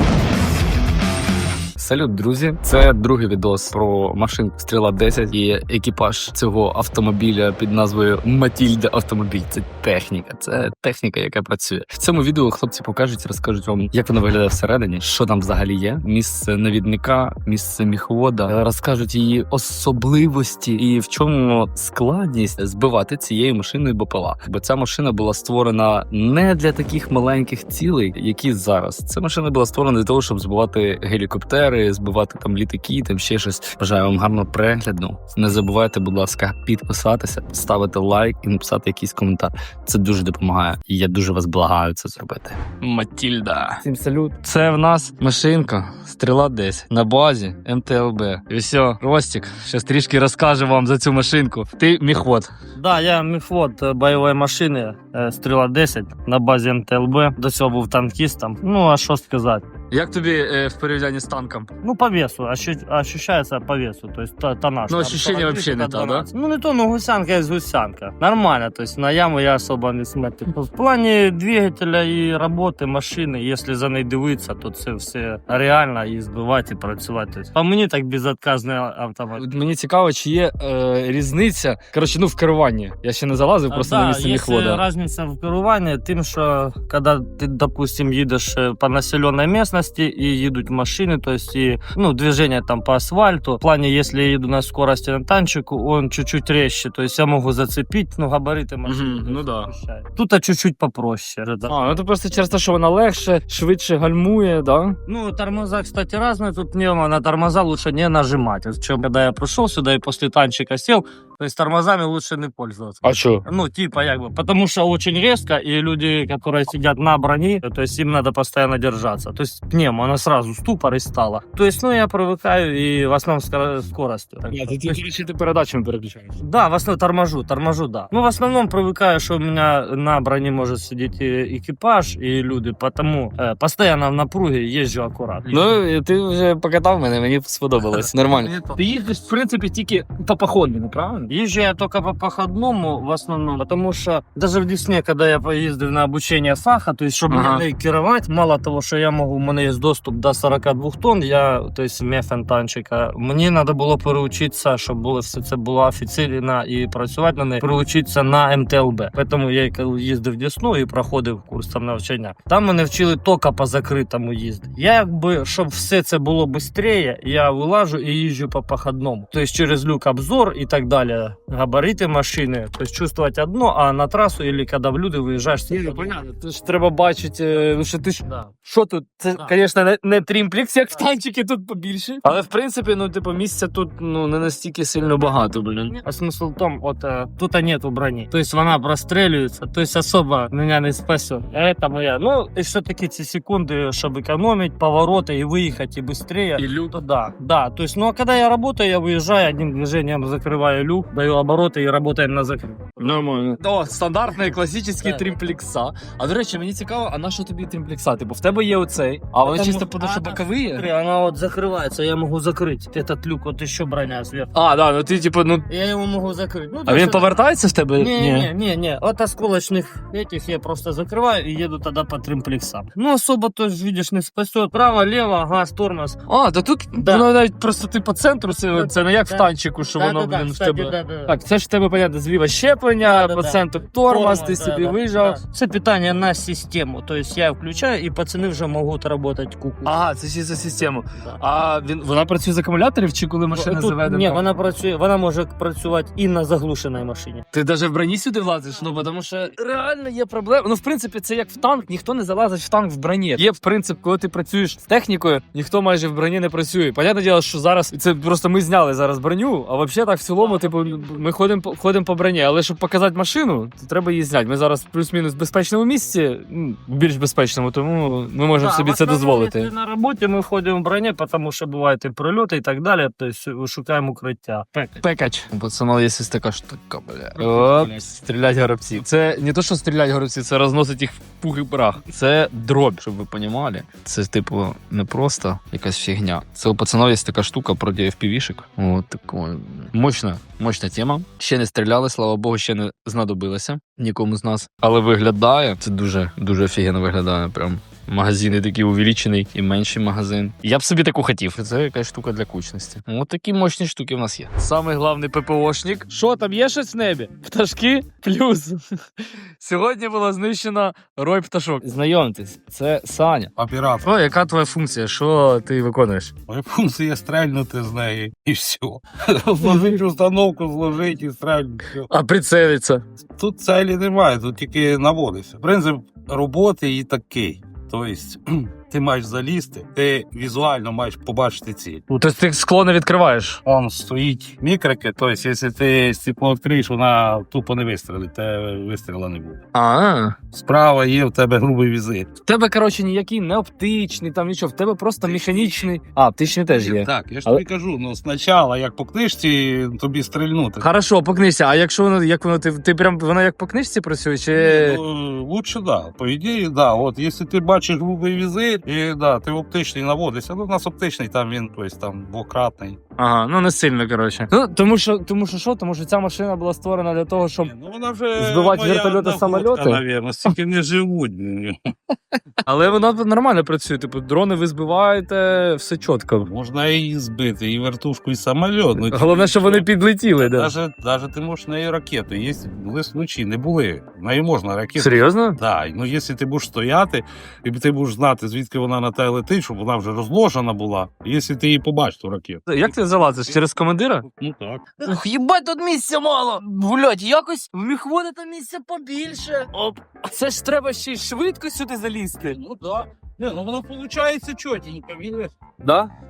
Салют, друзі! Це другий відос про машинку Стріла 10 і екіпаж цього автомобіля під назвою Матільда Автомобіль. Це техніка, це техніка, яка працює. В цьому відео хлопці покажуть, розкажуть вам, як вона виглядає всередині, що там взагалі є. Місце навідника, місце міховода, розкажуть її особливості і в чому складність збивати цією машиною БПЛА. Бо ця машина була створена не для таких маленьких цілей, які зараз. Ця машина була створена для того, щоб збивати гелікоптери, бомбери, збивати там літаки, там ще щось. Бажаю вам гарного перегляду. Не забувайте, будь ласка, підписатися, ставити лайк і написати якийсь коментар. Це дуже допомагає. І я дуже вас благаю це зробити. Матільда, всім салют. Це в нас машинка, стріла десь на базі МТЛБ. І все, Ростик, ще трішки розкажу вам за цю машинку. Ти міхвод. Да, я міхвод е, бойової машини, е, стріла 10 на базі МТЛБ. До цього був танкістом. Ну а що сказати? Як тобі е, в порівнянні з танком? Ну, по весу, ощу- ощущается по весу, то есть та- тоннаж. Ну, там ощущение 43, вообще не то, да? 12. Ну, не то, ну, гусянка есть гусянка. Нормально, то есть на яму я особо не смотрю. В плані двигателя і роботи машини, якщо за нею дивитися, то це все реально і збивати, і працювати. Тобто, по мені так безотказний автомобіль. От Мені цікаво, чи є е, різниця. Коротше, ну в керуванні. Я ще не залазив просто на місце є міхвода. різниця в керуванні тим, що коли ти, допустим, їдеш е, по населеній місцевості і їдуть машини, то есть і ну, движение там по асфальту. В плані, якщо я їду на скорості на танчику, он чуть-чуть резче, то есть я можу зацепити, ну, габарити машини. Мгм, ну да. Тут а чуть-чуть попроще. да. А, ну це просто через те, що вона легше, швидше гальмує, да? Ну, тормоза, кстати, разные. Тут пневмо на тормоза лучше не нажимать. Вот чем, когда я пришел сюда и после танчика сел, то есть тормозами лучше не пользоваться. А что? Ну, типа, как бы, потому что очень резко, и люди, которые сидят на броне, то есть им надо постоянно держаться. То есть пневма, она сразу ступор и стала. То есть, ну, я привыкаю и в основном скоро- скоростью. Нет, ты, есть- ты передачами переключаешь. да, в основном торможу, торможу, да. Ну, в основном привыкаю, что у меня на броне может сидеть и экипаж, и люди, потому э, постоянно в напруге езжу аккуратно. Ну, ты уже вже покатав мене, мені сподобалось. Нормально. Ты їздиш, в принципе тільки по поході, правильно? Езжу я только по походному в основном, потому что даже в Десне, когда я поездил на обучение фаха, то есть, чтобы Ага. мене керувати, мало того, що я можу, у мене є доступ до 42 тонн, я, то есть, мефен танчика, мені треба було переучитися, щоб було все це було офіційно і працювати на неї, переучитися на МТЛБ. Тому я їздив в Десну і проходив курс там навчання. Там мене вчили тільки по закритому їзду. Я якби, щоб все це було швидше, я вилажу і їжджу по походному. Тобто через люк обзор і так далі э, габарити машини, тобто чувствувати одно, а на трасу, или коли в люди виїжджаєш, це понятно. Ти ж треба бачити, е, ну, що ти ж да. тут, це, звісно, да. не, не трімплекс, як в танчики тут побільше. Але в принципі, ну типу, місця тут ну не настільки сильно багато, блін. А смисл в тому, от е, тут нету броні. Тобто вона прострілюється, тобто особо мене не спасе. Это моя. Ну, і все-таки ці секунди, щоб економити, повороти і виїхати і швидше. І люто, да. Да, то есть, ну а когда я работаю, я выезжаю, одним движением закрываю люк, даю обороты и работаем на закрыт. Нормально. О, стандартний класичний трімплекса. А до речі, мені цікаво, а на що тобі трімплекса? Бо в тебе є оцей, а вони чисто тому, що бокові. Вона от закривається, я можу закрити. Этот люк, от ще броня зверху. А, да, ну ти типу, ну. Я його можу закрити. Ну, А він повертається в тебе? Ні, ні, ні, ні. От осколочних этих я просто закриваю і їду тоді по трімплексам. Ну, особо то ж, видиш, не спасет. Право, лево, газ, тормоз. А, да тут да. воно навіть просто ти по центру, це, це не як в танчику, що воно, блін, в тебе. Так, це ж в тебе, понятно, зліва щепи щеплення, Да-да-да. тормоз, ти да, собі да, вижав. да. Це питання на систему. То есть я включаю, і пацани вже можуть работать куку. Ага, це ще за систему. Да. А він вона працює з акумуляторів чи коли машина Тут- заведена? Ні, вона працює, вона може працювати і на заглушеній машині. Ти навіть в броні сюди влазиш? Ну тому що реально є проблема. Ну, в принципі, це як в танк, ніхто не залазить в танк в броні. Є в принцип, коли ти працюєш з технікою, ніхто майже в броні не працює. Понятне діло, що зараз це просто ми зняли зараз броню, а взагалі так в цілому, типу, ми ходимо по- ходимо по броні, але щоб показати машину, то треба її зняти. Ми зараз плюс-мінус в безпечному місці, ну, більш безпечному, тому ми можемо собі це дозволити. На роботі ми ходимо в броні, тому що бувають і прильоти і так далі. Тобто шукаємо укриття. Пекач. Пацанов, є така штука, бля. Оп, стрілять горобці. Це не то, що стрілять горобці, це розносить їх в пух і прах. Це дробь, щоб ви понімали. Це, типу, не просто якась фігня. Це у пацанов є така штука проти FPV-шек. От такое. Мощна, мощна тема. Ще не стріляли, слава Богу, ще не знадобилося нікому з нас. Але виглядає. Це дуже, дуже офігенно виглядає. Прям. Магазини такі увеличений і менший магазин. Я б собі таку хотів. Це якась штука для кучності. Ось такі мощні штуки в нас є. Самий главний ППОшник. Що там є щось в небі? Пташки плюс. Сьогодні було знищено рой пташок. Знайомтесь, це Саня. Оператор. О, яка твоя функція? Що ти виконуєш? Моя функція стрельнути з неї і все. Зложити установку, зложити і стрельнути. А прицелиться. Тут цілі немає, тут тільки наводиться. Принцип роботи і такий. Тобто, ти маєш залізти, ти візуально маєш побачити ціль. Тобто ти скло не відкриваєш. Он стоїть мікрики, тобто, якщо ти стекло відкриєш, вона тупо не вистрілить, те вистріла не буде. А, Справа є в тебе грубий візит. в тебе, коротше, ніякий не оптичний, там нічого, в тебе просто механічний. А, оптичний теж є. Так, я ж Але- тобі кажу, ну спочатку, як по книжці, тобі стрільнути. Хорошо, по книжці. А якщо воно, як воно, ти, ти прям воно як по книжці працює, чи. Ну, лучше да. По ідеї, да. От якщо ти бачиш грубий візит, і да, ти оптичний наводишся. Ну, у нас оптичний, там він, тобто там двократний. Ага, ну не сильно, коротше. Ну, тому що, тому що що? Тому що ця машина була створена для того, щоб. Ні, ну вона вже збивати моя вертольоти, находка, самольоти? Навірно, стільки не живуть. Але вона нормально працює. Типу, дрони ви збиваєте, все чітко. Можна і збити, і вертушку, і самоліт. Ну, Головне, щоб вони підлетіли, да. Даже, даже ти можеш нею ракету. Є були случаї, не були. Нею можна ракету. Серйозно? Так, ну якщо ти будеш стояти, і ти будеш знати, звідки вона на тебе летить, щоб вона вже розложена була. Якщо ти її побачиш, ту ракету. Як ти залазиш? Через командира? Ну так. Ух, їбать, тут місця мало. Блять, якось в водити місця побільше. Оп. Це ж треба ще й швидко сюди залізти. Ну так. Не, ну воно виходить чотенько, видиш? Да?